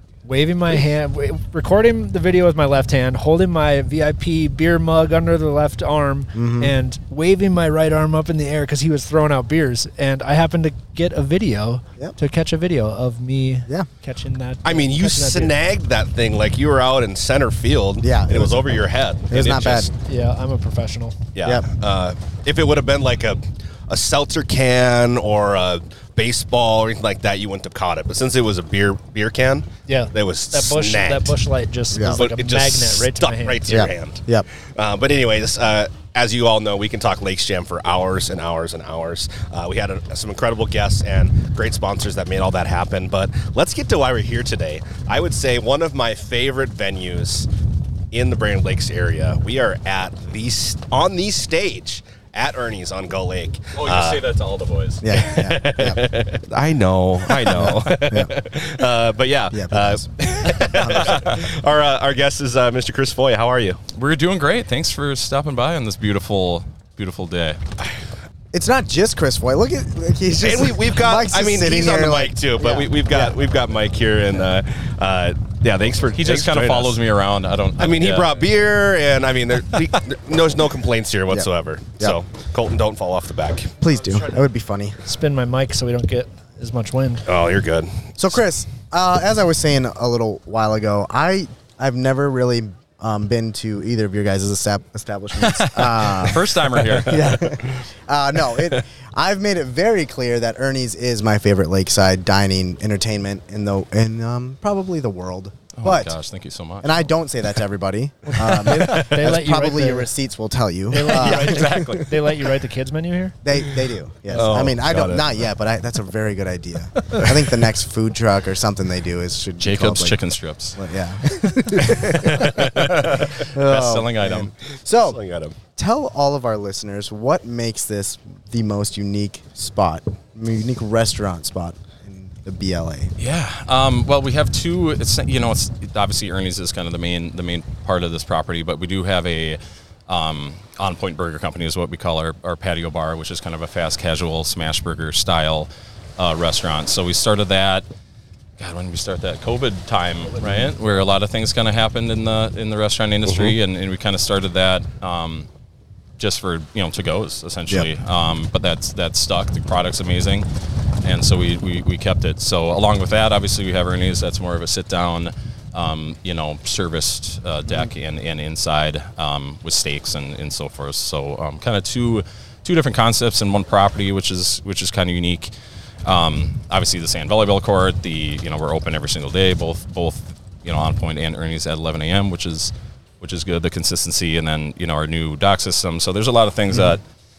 Waving my hand, wa- recording the video with my left hand, holding my VIP beer mug under the left arm, Mm-hmm. and waving my right arm up in the air because he was throwing out beers. And I happened to get a video Yep. to catch a video of me Yeah. catching that. I mean, you catching that beer. snagged that thing like you were out in center field. Yeah, and it, it was, was- over your head. It was not bad. Yeah, I'm a professional. Yeah. Yep. Uh, if it would have been like a, a seltzer can or a baseball or anything like that, you wouldn't have caught it. But since it was a beer beer can, Yeah, that was that bush. snagged. That bush light just Yeah. was like a But it magnet just right to stuck my hand. right to Yeah. your hand. Yep. Uh, but anyways, uh, as you all know, we can talk Lakes Jam for hours and hours and hours. Uh, we had a, some incredible guests and great sponsors that made all that happen. But let's get to why we're here today. I would say one of my favorite venues in the Brand Lakes area. We are at the st- on the stage at Ernie's on Gull Lake. Uh, Oh, you say that to all the boys. Yeah. yeah, yeah. I know, I know. uh, but yeah, Yeah, uh, our uh, our guest is uh, Mr. Chris Foy. How are you? We're doing great. Thanks for stopping by on this beautiful, beautiful day. It's not just Chris Foy. Look at like, he's just. and we, we've got. Mike's I just mean, sitting he's on the here, mic like- too, but Yeah. we, we've got we've got Mike here, and uh, uh, yeah, thanks for. He just kind of follows me around. I don't. I mean, he yeah. brought beer, and I mean, there, he, there- there's no complaints here whatsoever. Yeah. So, Colton, don't fall off the back. Please do. That would be funny. Spin my mic so we don't get as much wind. Oh, you're good. So, Chris, uh, as I was saying a little while ago, I I've never really um, been to either of your guys' estab- establishments. uh, First timer here. uh, no, it, I've made it very clear that Ernie's is my favorite lakeside dining entertainment in the in um, probably the world. Oh but my gosh, thank you so much. and I don't say that to everybody. Um, it- that's let you write probably the- your receipts will tell you. They let, Uh, you write The, they let you write the kids menu here. They, they do. Yes. Oh, I mean, I got don't it. not yet, but I, that's a very good idea. I think the next food truck or something they do is should be Jacob's called, like, chicken strips, Yeah. Oh, best selling item. So Look at him. tell all of our listeners what makes this the most unique spot, unique restaurant spot in the BLA. Yeah. Um, well, we have two. It's you know, it's obviously Ernie's is kind of the main the main part of this property, but we do have a um, on point burger company is what we call our, our patio bar, which is kind of a fast casual smash burger style uh, restaurant. So we started that. God, when did we start that COVID time, right? Where a lot of things kind of happened in the in the restaurant industry, and, and we kind of started that. Um, just for you know to goes essentially. Um, but that's that stuck. The product's amazing, and so we, we we kept it. So along with that, obviously we have Ernie's. That's more of a sit down, um, you know, serviced uh, deck and and inside um, with steaks and and so forth. So um, kind of two two different concepts in one property, which is which is kind of unique. Um, obviously the sand volleyball court. The you know we're open every single day. Both both you know on point and Ernie's at 11 a.m. which is which is good. The consistency, and then you know our new doc system. So there's a lot of things Mm-hmm. that